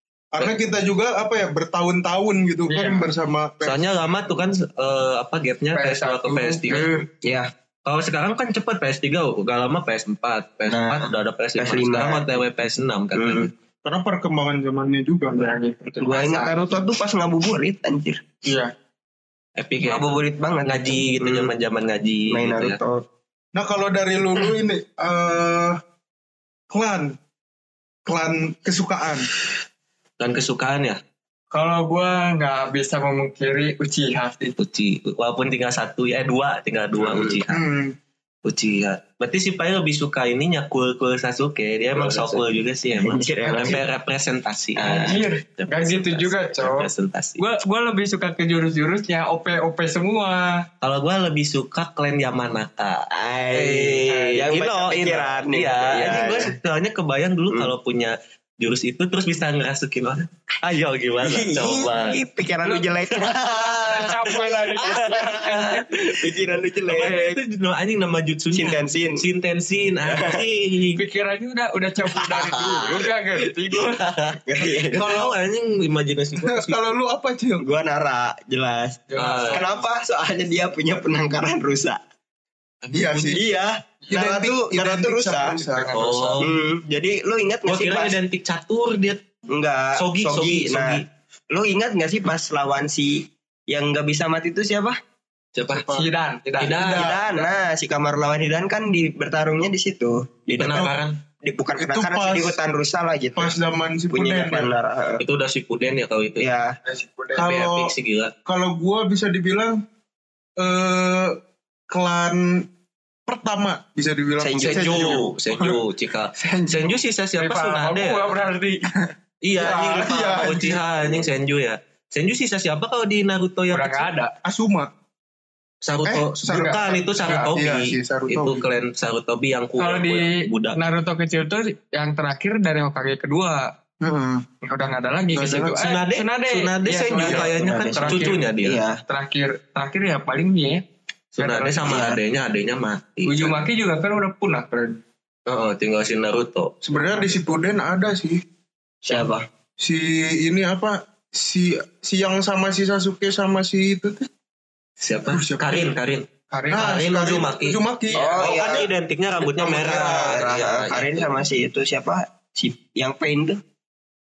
Karena kita juga apa ya bertahun-tahun gitu Iya. kan bersama soalnya lama tuh kan eh, apa gapnya PS1. PS2 ke PS3 Ya, kalau sekarang kan cepet PS3 gak lama PS4 PS4 Nah, udah ada PS5, PS5. sekarang OTW PS6 kan Hmm. karena perkembangan zamannya juga. gitu? gua ingat Naruto tuh pas ngabuburit anjir. Iya. epic ya Ngabuburit banget ngaji gitu Hmm. zaman zaman ngaji main gitu ya. Naruto. Nah kalau dari Lulu ini eh klan klan kesukaan dan kesukaan ya Kalau gua nggak bisa memungkiri Uchiha sih. Uci walaupun tinggal satu ya eh, dua tinggal dua Hmm. Uchiha hmm, Uchiha berarti si Pai lebih suka ininya cool cool Sasuke dia emang so cool juga sih ya, emang Anjir, emang Ah. sih. sampai representasi Anjir, nggak gitu juga, cowok. Representasi. Gua gua lebih suka ke jurus-jurusnya OP-OP semua. Kalau gue lebih suka klan Yamanaka. Ay, yang baca pikiran Iya, Iya, Jadi gue soalnya kebayang dulu Hmm. kalau punya jurus itu terus bisa ngerasukin orang. Ayo gimana? Coba. Ih, pikiran lu jelek. Capek lah di Ah. pikiran lu Apa itu nama anjing nama jutsunya. Shinkansen. Shinkansen anjing. Pikirannya udah udah capek dari dulu. Gak ngerti gue. Kalau anjing imajinasi gue Kalau lu apa sih? Gua Nara, jelas. Ah. Jelas. Kenapa? Soalnya dia punya penangkaran rusa. Iya sih. Iya. Nara Identik- tuh, Nara tuh identik sama rusa. rusa. Oh. Hmm, jadi lu ingat Gue gak sih kira pas identik catur dia enggak Oh, sogi sogi Nah, sogi. lu ingat gak sih pas lawan si yang nggak bisa mati itu siapa? Siapa? Sidan, tidak. Hidan. Hidan. Nah, si kamar lawan Hidan kan di bertarungnya di situ. Di dekat Penangkaran. di bukan Itu penangkaran sih, pas- di hutan rusa lah gitu. Pas zaman si Punya Puden. ya. Nara. Itu udah si Puden ya kalau itu. Iya. Tapi Kalau- epic sih gila. Kalau gua bisa dibilang eh klan pertama bisa dibilang Senju. Senju, Senju, Cika. Senju sisa siapa Rival Sunade ya? Papua berarti. Iya, Iya, anjing iya. lupa Uchiha anjing Senju ya. Senju sisa siapa kalau di Naruto yang Udah gak kecil? ada. Asuma. Saruto. Eh, Saruga. Bukan itu Sarutobi. Iya, si Sarutobi. Itu klan Sarutobi yang kuat. Kalau di budak. Naruto kecil tuh yang terakhir dari Hokage kedua. Ya, Heeh. Udah gak ada Nah, lagi ke Nggak ada situ. lagi. Eh, Tsunade, Tsunade. Tsunade Iya, Senju Tsunade. kayaknya kan Terakhir. cucunya dia. Iya. Terakhir. Terakhir ya paling dia. ya. Tsunade sama Iya. adenya, adenya mati. Ujumaki juga kan udah punah. Fred. Heeh, tinggal si Naruto. Sebenarnya di si Puden ada sih. Siapa? si ini apa si si yang sama si Sasuke sama si itu tuh Siapa? Aduh, siapa? Karin, Karin. Hari Ah, Karin si Uzumaki. Uzumaki. Oh, Oh, iya. kan identiknya rambutnya merah. Merah. Iya, iya. Karin sama si itu siapa? Si yang pain tuh